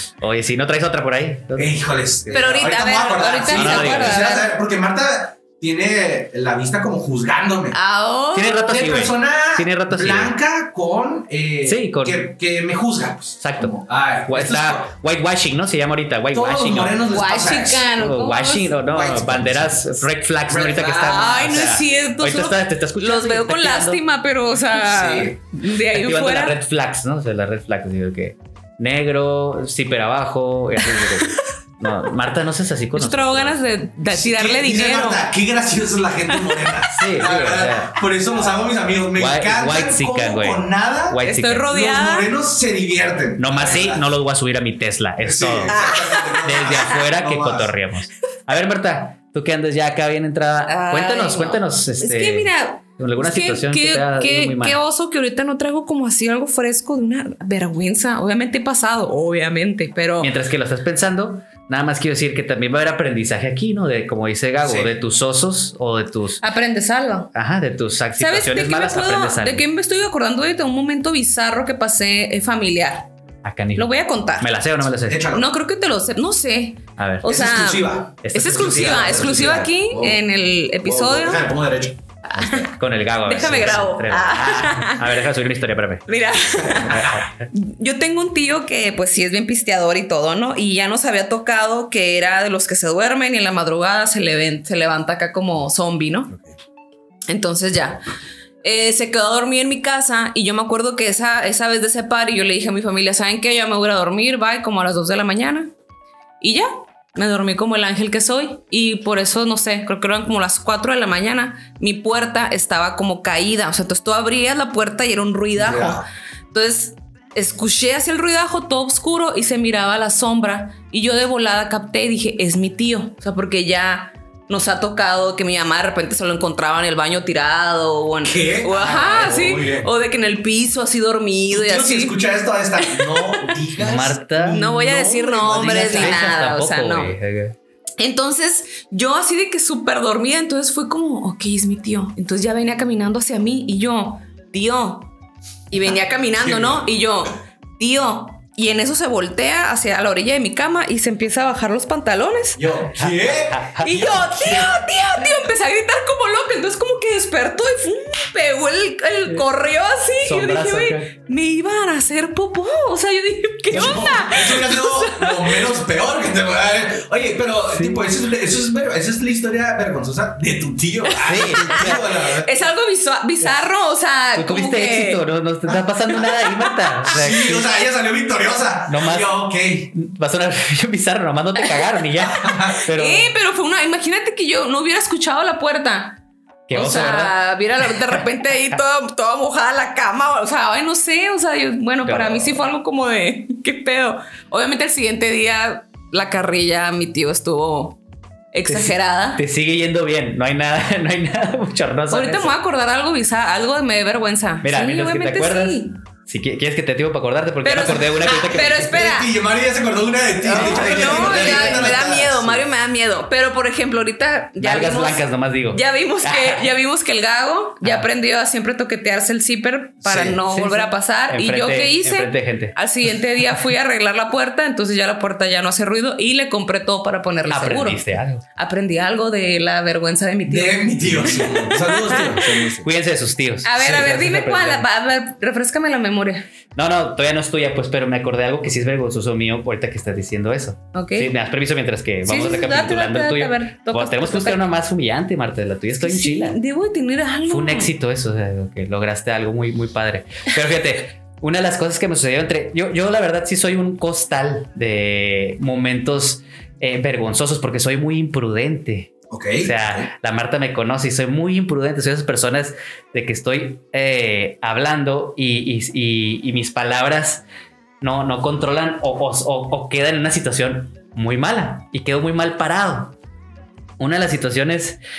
Oye, si no traes otra por ahí. Eh, híjoles. eh, Pero ahorita, a me voy ver, acordar, ahorita sí, se no, acuerda, quisiera a ver. saber, porque Marta tiene la vista como juzgándome. Ah, oh. Tiene rato Una así, güey. persona Tiene rato así, güey. blanca con, eh, Sí, con- Que, que me juzga. Pues. Exacto. Ay, Gua- esto es- Está whitewashing, ¿no? Se llama ahorita todos los whitewashing. o- morenos les pasa eso. Washington. o ¿cómo Washing, o no, White- banderas, red flags, ¿no? Red ahorita que flags. están. Ay, no o sea, es cierto. Ahorita solo está- te está escuchando. los y veo está con tirando- lástima, pero, o sea, Sí. de ahí activando fuera. las red flags, ¿no? O sea, las red flags, digo que negro, zipper abajo. eso es lo que- no, Marta, no seas así con Yo traigo nosotros. pues, ganas de, de tirarle ¿Qué- dice dinero. Marta, qué graciosa es la gente morena. Sí, La sí, verdad, o sea. por eso los hago mis amigos. Me White- encantan white cómo chica, güey. con nada White Estoy chicken. los rodeada. morenos se divierten. No más sí, La verdad. no los voy a subir a mi Tesla. Es Sí, todo. exactamente, no Desde más. afuera No que más. cotorreamos. A ver, Marta, tú que andas ya acá bien entrada. Ay, cuéntanos, no. cuéntanos. Este, es que mira, alguna es que- situación que- que, te ha ido que- muy mal. qué oso que ahorita no traigo como así algo fresco de una vergüenza. Obviamente he pasado, obviamente, pero Mientras que lo estás pensando, nada más quiero decir que también va a haber aprendizaje aquí, ¿no? De como dice Gago, Sí. de tus osos o de tus. aprendes algo. Ajá, de tus ac- ¿Sabes de situaciones qué, me malas puedo, aprendes algo. de qué me estoy acordando ahorita? Un momento bizarro que pasé eh, familiar. Ah, canijo. Lo voy a contar. ¿Me la sé o no me la sé? Échalo. No creo que te lo sé. No sé. A ver. O Es sea, exclusiva. esta es exclusiva, exclusiva, exclusiva. aquí Wow. en el episodio. Déjame, pongo derecho. Con el Gago. a ver. Déjame grabo. Atrévete. Ah, a ver, déjame subir una historia, espérame. Mira, yo tengo un tío que pues sí es bien pisteador y todo, ¿no? Y ya nos había tocado que era de los que se duermen y en la madrugada se, le ven- se levanta acá como zombie, ¿no? Entonces ya. eh, se quedó a dormir en mi casa y yo me acuerdo que esa, esa vez de ese party yo le dije a mi familia, ¿saben qué? Yo me voy a ir a dormir, bye, como a las 2 de la mañana. Y ya, me dormí como el ángel que soy y por eso, no sé, creo que eran como las 4 de la mañana, mi puerta estaba como caída, o sea, entonces tú abrías la puerta y era un ruidajo. Ya. Entonces escuché así el ruidajo todo oscuro y se miraba la sombra y yo de volada capté y dije, es mi tío, o sea, porque ya nos ha tocado que mi mamá de repente se lo encontraba en el baño tirado o en... ¿Qué? o- ajá, Ah, sí, muy bien. o de que en el piso así dormido y Tío, si así. escucha esto, ahí está. No digas. Marta. No voy a decir nombres ni Fechas nada, o sea, tampoco, no. güey. eh, Entonces, yo así de que súper dormida, entonces fue como, ok, es mi tío. Entonces ya venía caminando hacia mí y yo, tío. Y venía Ah, caminando, ¿no? Y yo, tío. Y en eso se voltea hacia la orilla de mi cama y se empieza a bajar los pantalones. Yo, ¿qué? Y yo, tío, tío, tío, empecé a gritar como loca. Entonces, como que despertó y fum, pegó el, el correo así. Y yo dije, Sombrazo, güey, ¿qué? me iban a hacer popó. O sea, yo dije, ¿qué No, onda? Eso hubiera sido lo menos peor que te Oye, pero, tipo, eso es, eso, es, ver- esa es la historia vergonzosa de tu tío. Ah, de tu tío, la verdad. Es algo bizua- bizarro, o sea, Tú como tuviste Ah, que- éxito, no, no te está pasando nada ahí, Marta. O sea, Sí, o sea, ella salió victoriosa. No más. Yo, ok. va a sonar bien bizarro, nomás no te cagaron y ya. Pero Eh, pero fue una. Imagínate que yo no hubiera escuchado la puerta. qué o oso, sea, ¿verdad? viera la- de repente ahí toda, toda mojada la cama. O sea, ay, no sé. O sea, yo- bueno, Claro. para mí sí fue algo como de qué pedo. Obviamente, el siguiente día, la carrilla, mi tío estuvo exagerada. Te sigue yendo bien, no hay nada, no hay nada bochornoso. en Ahorita me eso. voy a acordar algo bizarro, algo de me dé vergüenza. Mira, Sí, mientras que te obviamente acuerdas. sí. Si qui- quieres que te activo para acordarte, porque Pero, ya me acordé de una que ahorita ah, que pero me- espera. Y Mario ya se acordó una de ti. No, de hecho, que No, te- me te- da, te- me da te- miedo, Mario me da miedo. Pero por ejemplo, ahorita ya Nalgas vimos- blancas, nomás digo. Ya vimos que, ya vimos que el gago ya Ajá. aprendió a siempre toquetearse el zipper para Sí, no sí, volver sí. a pasar. y yo Enfrente- qué enfrente de hice. gente. Al siguiente día fui a arreglar la puerta, entonces ya la puerta ya no hace ruido y le compré todo para ponerle seguro. Aprendiste algo. Aprendí algo de la vergüenza de mi tío. De mi tío. sí. Saludos, tío. Saludos, tío. Cuídense de sus tíos. A ver, Sí, a ver, gracias, dime aprendí cuál. algo. A ver, refrescame la memoria. No, no, todavía no es tuya, pues, pero me acordé de algo que sí es vergonzoso mío ahorita que estás diciendo eso. Ok. Sí, me das permiso mientras que Sí, vamos sí, sí, recapitulando date, el tuyo. date, a ver, toca, Bueno, tenemos que toca. buscar una más humillante, Marta. La tuya está en Sí, chila. Debo de tener algo. Fue un éxito eso, o sea, que lograste algo muy, muy padre. Pero fíjate, una de las cosas que me sucedió entre. Yo, yo la verdad, sí soy un costal de momentos eh, vergonzosos porque soy muy imprudente. Ok. O sea, la Marta me conoce y soy muy imprudente. Soy de esas personas de que estoy eh, hablando y, y- y- y mis palabras no, no controlan o, o- o- o quedan en una situación muy mala y quedo muy mal parado. Una de las situaciones,